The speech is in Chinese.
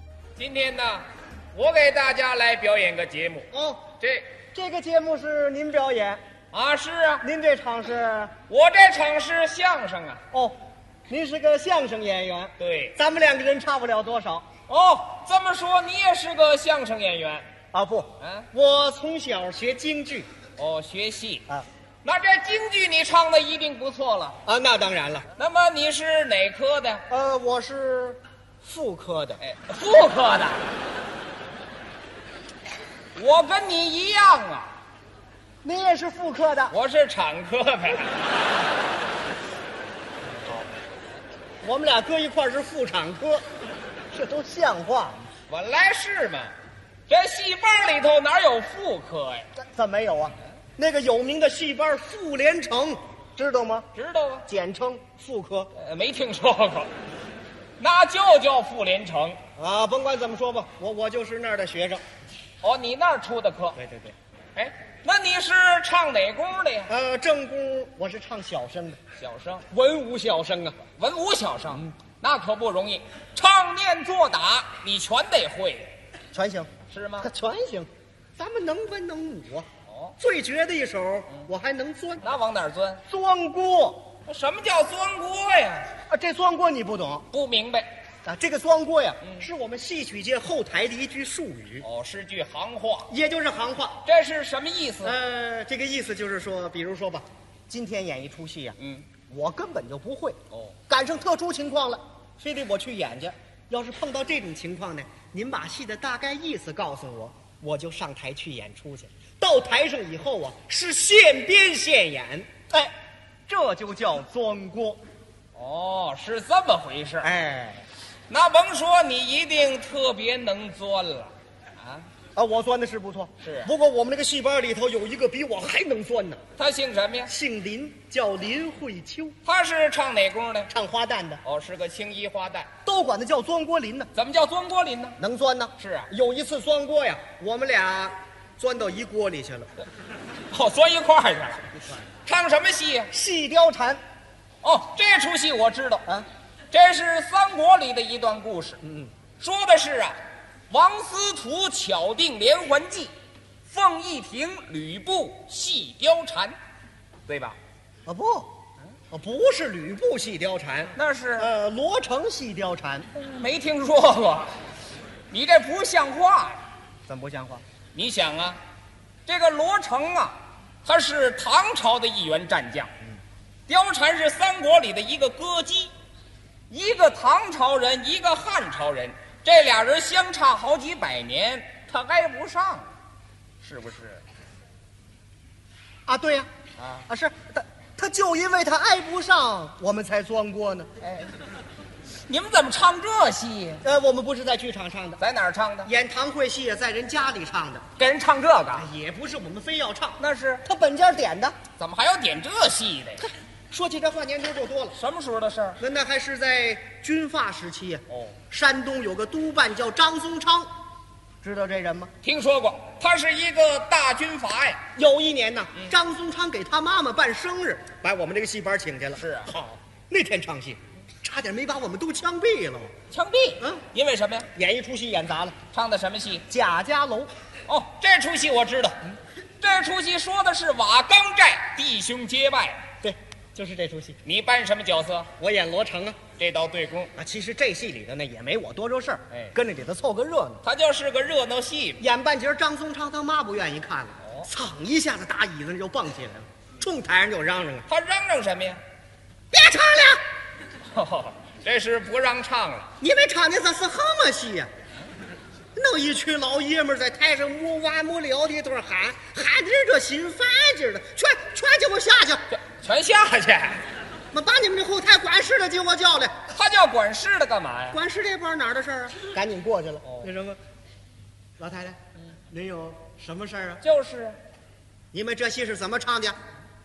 今天呢，我给大家来表演个节目。哦，这这个节目是您表演，啊是啊，您这场是我这场是相声啊。哦，您是个相声演员，对，咱们两个人差不了多少哦，这么说你也是个相声演员？啊。不，啊我从小学京剧哦，学戏。啊那这京剧你唱的一定不错了。啊，那当然了，那么你是哪科的？呃，我是妇科的，哎，妇科的。我跟你一样啊，您也是妇科的，我是产科的。我们俩搁一块儿是妇产科， 这都像话吗？本来是嘛，这戏班里头哪有妇科呀？怎怎没有啊？那个有名的戏班妇联成，知道吗？知道啊吗？简称妇科呃，没听说过， 那就叫妇联城。啊，甭管怎么说吧，我我就是那儿的学生。哦，你那儿出的科？对对对。哎，那你是唱哪工的呀？呃，正宫我是唱小生的，小生，文武小生啊。文武小生，那可不容易，唱念做打你全得会，全行，是 吗可？全行，咱们能文能武啊。哦，嗯最绝的一手，我还能钻那往哪儿钻？钻锅什么叫钻锅呀？啊！这钻锅你不懂不明白。啊？这个钻锅呀，是我们戏曲界后台的一句术语，嗯哦，是句行话，也就是行话。这是什么意思？呃，这个意思就是说，比如说吧，今天演一出戏呀、嗯，我根本就不会，哦，赶上特殊情况了，非得我去演去。要是碰到这种情况呢，您把戏的大概意思告诉我，我就上台去演出去。到台上以后啊，是现编现演，哎，这就叫钻锅。哦，是这么回事。哎，那甭说你一定特别能钻了，啊，啊，我钻的是啊不错，是不过我们那个戏班里头有一个比我还能钻呢，他姓什么呀？姓林，叫林慧秋，他是唱哪工的？唱花旦的，哦，是个青衣花旦。都管他叫钻锅林呢。怎么叫钻锅林呢？能钻呢？是啊有一次钻锅呀，我们俩钻到一锅里去了。哦，钻一块儿去了。唱什么戏呀？戏貂蝉哦，这出戏我知道，啊，这是三国里的一段故事。嗯，说的是啊，王司徒巧定连环计，凤翼亭、吕布戏貂蝉，对吧？啊不，啊不是吕布戏貂蝉，那是呃，罗成戏貂蝉，没听说过，你这不像话呀！怎么不像话？你想啊，这个罗成啊，嗯他是唐朝的一员战将，貂蝉是三国里的一个歌姬，一个唐朝人，一个汉朝人，这俩人相差好几百年，他挨不上，是不是？啊，对呀、啊，啊是他，他就因为他挨不上，我们才钻锅呢。哎，你们怎么唱这戏？呃，我们不是在剧场唱的，在哪儿唱的？哎演堂会戏也在人家里唱的，给人唱这个？也不是我们非要唱，那是他本家点的。怎么还要点这戏的呀？ 说起这话年头就多了，什么时候的事儿？那那还是在军阀时期呀、哦。山东有个督办叫张宗昌，知道这人吗？听说过，他是一个大军阀呀。有一年呢，嗯张宗昌给他妈妈办生日，把我们这个戏班请去了。是啊好，那天唱戏，差点没把我们都枪毙了。枪毙。嗯因为什么呀？演一出戏演砸了，唱的什么戏？ 《贾家楼》哦，这出戏我知道。这出戏说的是瓦岗寨弟兄结拜。对，就是这出戏，你扮什么角色？我演罗成啊。这道对工，啊，其实这戏里头呢也没我多着事儿，哎跟着里头凑个热闹。他就是个热闹戏嘛。演半截儿，张宗昌他妈不愿意看了哦，噌一下子打椅子上就蹦起来了，冲台上就嚷嚷啊他嚷嚷什么呀？：“ 别唱了，这是不让唱了。你们唱的这是什么戏呀、弄一群老爷们儿在台上摸哇摸撩的一顿喊，喊的人这心烦劲儿的，全全叫我下去，这全下去。妈把你们这后台管事的给我叫来，他叫管事的干嘛呀？管事的也不知道哪儿的事儿啊，赶紧过去了。哦那什么，老太太，您有什么事儿啊？就是你们这戏是怎么唱的？